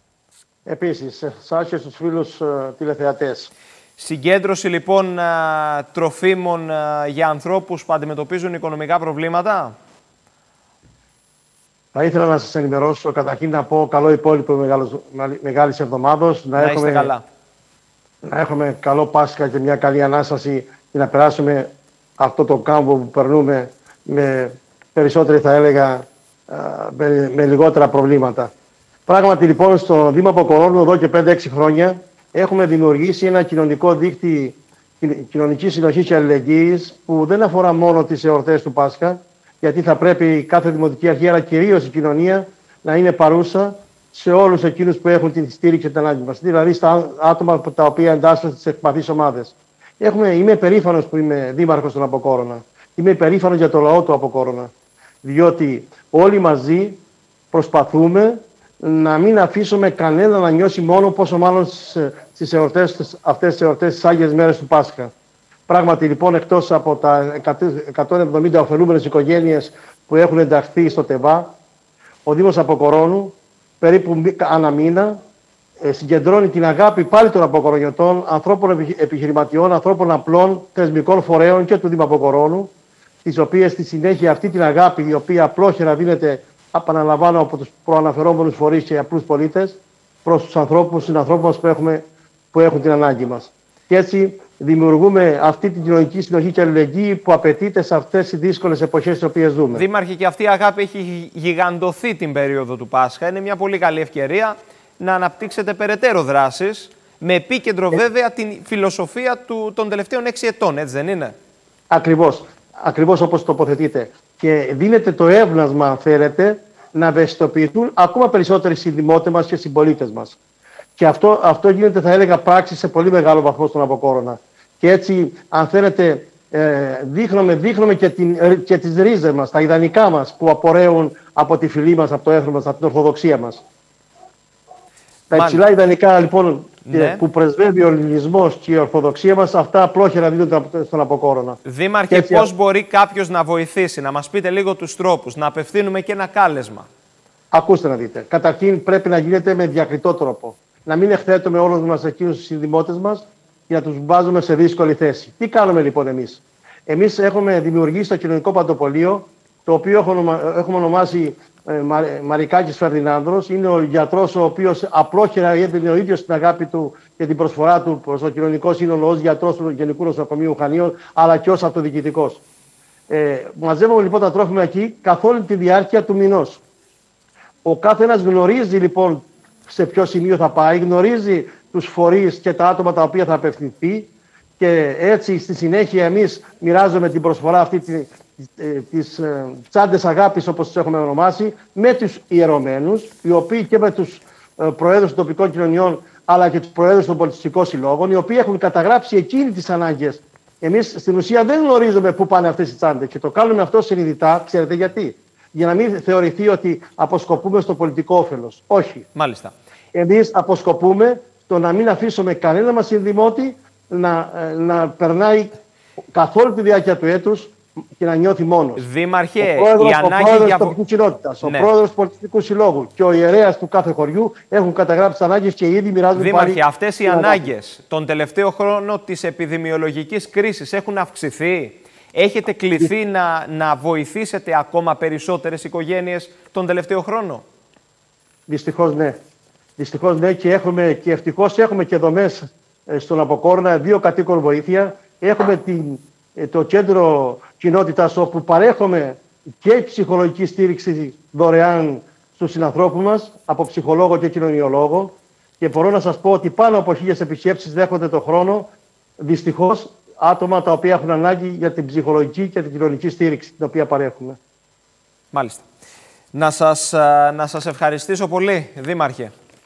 Επίσης, σας και στους φίλους τηλεθεατές. Συγκέντρωση λοιπόν τροφίμων για ανθρώπους που αντιμετωπίζουν οικονομικά προβλήματα; Θα ήθελα να σας ενημερώσω, καταρχήν να πω καλό υπόλοιπο μεγάλης εβδομάδος. Να, να έχουμε, καλά. Να έχουμε καλό Πάσχα και μια καλή Ανάσταση και να περάσουμε αυτό το κάμπο που περνούμε με περισσότερη θα έλεγα με, με λιγότερα προβλήματα. Πράγματι λοιπόν στο Δήμα Αποκορώνου εδώ και 5-6 χρόνια έχουμε δημιουργήσει ένα κοινωνικό δίκτυο κοινωνικής συνοχής και αλληλεγγύης που δεν αφορά μόνο τις εορτές του Πάσχα, γιατί θα πρέπει κάθε δημοτική αρχή, αλλά κυρίως η κοινωνία, να είναι παρούσα σε όλους εκείνους που έχουν την στήριξη και την ανάγκης μας. Δηλαδή στα άτομα τα οποία εντάσσονται στις ευπαθείς ομάδες. Είμαι περήφανος που είμαι δήμαρχος των Αποκόρονα. Είμαι περήφανος για το λαό του Αποκόρονα. Διότι όλοι μαζί προσπαθούμε να μην αφήσουμε κανένα να νιώσει μόνο πόσο μάλλον στις εορτές, αυτές τις εορτές τις Άγιες Μέρες του Πάσχα. Πράγματι λοιπόν εκτός από τα 170 ωφελούμενες οικογένειες που έχουν ενταχθεί στο ΤΕΒΑ, ο Δήμος Αποκορώνου περίπου ανά μήνα ε, συγκεντρώνει την αγάπη πάλι των αποκορονιωτών, ανθρώπων επιχειρηματιών, ανθρώπων απλών, θεσμικών φορέων και του Δήμου Αποκορώνου, τις οποίες στη συνέχεια αυτή την αγάπη η οποία απλόχερα δίνεται επαναλαμβάνω από τους προαναφερόμενους φορείς και απλούς πολίτες προς τους ανθρώπους, συνανθρώπους μας που, έχουμε, που έχουν την ανάγκη μας. Και έτσι δημιουργούμε αυτή την κοινωνική συνοχή και αλληλεγγύη που απαιτείται σε αυτές τις δύσκολες εποχές τις οποίες ζούμε. Δήμαρχε, και αυτή η αγάπη έχει γιγαντωθεί την περίοδο του Πάσχα. Είναι μια πολύ καλή ευκαιρία να αναπτύξετε περαιτέρω δράσεις με επίκεντρο ε... βέβαια την φιλοσοφία του, των τελευταίων έξι ετών, έτσι δεν είναι; Ακριβώς. Ακριβώς όπως τοποθετείτε. Και δίνεται το έβνασμα, αν θέλετε, να ευαισθητοποιηθούν ακόμα περισσότεροι συνδημότε μας και συμπολίτες μας. Και αυτό, αυτό γίνεται, θα έλεγα, πράξη σε πολύ μεγάλο βαθμό στον Αποκόρονα. Και έτσι, αν θέλετε, ε, δείχνουμε, δείχνουμε και, την, ε, και τις ρίζες μας, τα ιδανικά μας που απορρέουν από τη φυλή μας, από το έθνος μας, από την Ορθοδοξία μας. Τα υψηλά ιδανικά λοιπόν ναι. που πρεσβεύει ο ελληνισμός και η Ορθοδοξία μας, αυτά απλόχερα δίνονται στον Αποκόρονα. Δήμαρχε, έτσι... πώς μπορεί κάποιος να βοηθήσει, να μας πείτε λίγο τους τρόπους, να απευθύνουμε και ένα κάλεσμα; Ακούστε να δείτε. Καταρχήν πρέπει να γίνεται με διακριτό τρόπο. Να μην εχθέτουμε όλους μας εκείνους τους συνδημότες μας για να τους βάζουμε σε δύσκολη θέση. Τι κάνουμε λοιπόν εμείς; Εμείς έχουμε δημιουργήσει το κοινωνικό παντοπολείο, το οποίο έχουμε ονομάσει ε, Μαρικάκης Φερδινάνδρος. Είναι ο γιατρός ο οποίος απλόχερα έδινε ο ίδιος την αγάπη του και την προσφορά του προ το κοινωνικός σύνολος ω γιατρός του Γενικού Νοσοκομείου Χανίων, αλλά και ως αυτοδιοικητικός. Ε, μαζεύουμε λοιπόν τα τρόφιμα εκεί καθ' όλη τη διάρκεια του μηνός. Ο κάθε ένα γνωρίζει λοιπόν σε ποιο σημείο θα πάει, γνωρίζει τους φορείς και τα άτομα τα οποία θα απευθυνθεί και έτσι στη συνέχεια εμείς μοιράζουμε την προσφορά αυτή ε, τις ε, τσάντες αγάπης όπως τις έχουμε ονομάσει με τους ιερωμένους οι οποίοι και με τους ε, προέδρους των τοπικών κοινωνιών αλλά και τους προέδρους των πολιτιστικών συλλόγων οι οποίοι έχουν καταγράψει εκείνοι τις ανάγκες εμείς στην ουσία δεν γνωρίζουμε πού πάνε αυτές οι τσάντες και το κάνουμε αυτό συνειδητά ξέρετε γιατί; Για να μην θεωρηθεί ότι αποσκοπούμε στο πολιτικό όφελος. Όχι. Μάλιστα. Εμείς αποσκοπούμε στο να μην αφήσουμε κανένα μας συνδημότη να, να περνάει καθ' όλη τη διάρκεια του έτους και να νιώθει μόνος. Δήμαρχε, ο πρόεδρος, η ανάγκη ο πρόεδρος για. τοπική κοινότητας, ναι. ο πρόεδρος του πολιτιστικού συλλόγου και ο ιερέας του κάθε χωριού έχουν καταγράψει τις ανάγκες και ήδη μοιράζουν Δήμαρχε, αυτές οι ανάγκες τον τελευταίο χρόνο της επιδημιολογικής κρίσης έχουν αυξηθεί; Έχετε κληθεί να, να βοηθήσετε ακόμα περισσότερες οικογένειες τον τελευταίο χρόνο; Δυστυχώς ναι. Δυστυχώς ναι και, έχουμε, και ευτυχώς έχουμε και δομές ε, στον Αποκόρνα, δύο κατοίκων βοήθεια. Έχουμε την, ε, το κέντρο κοινότητας όπου παρέχουμε και ψυχολογική στήριξη δωρεάν στους συνανθρώπους μας από ψυχολόγο και κοινωνιολόγο και μπορώ να σας πω ότι πάνω από χίλιες επισκέψεις δέχονται το χρόνο δυστυχώς άτομα τα οποία έχουν ανάγκη για την ψυχολογική και την κοινωνική στήριξη την οποία παρέχουμε. Μάλιστα. Να σας, να σας ευχαριστήσω πολύ, Δήμαρχε.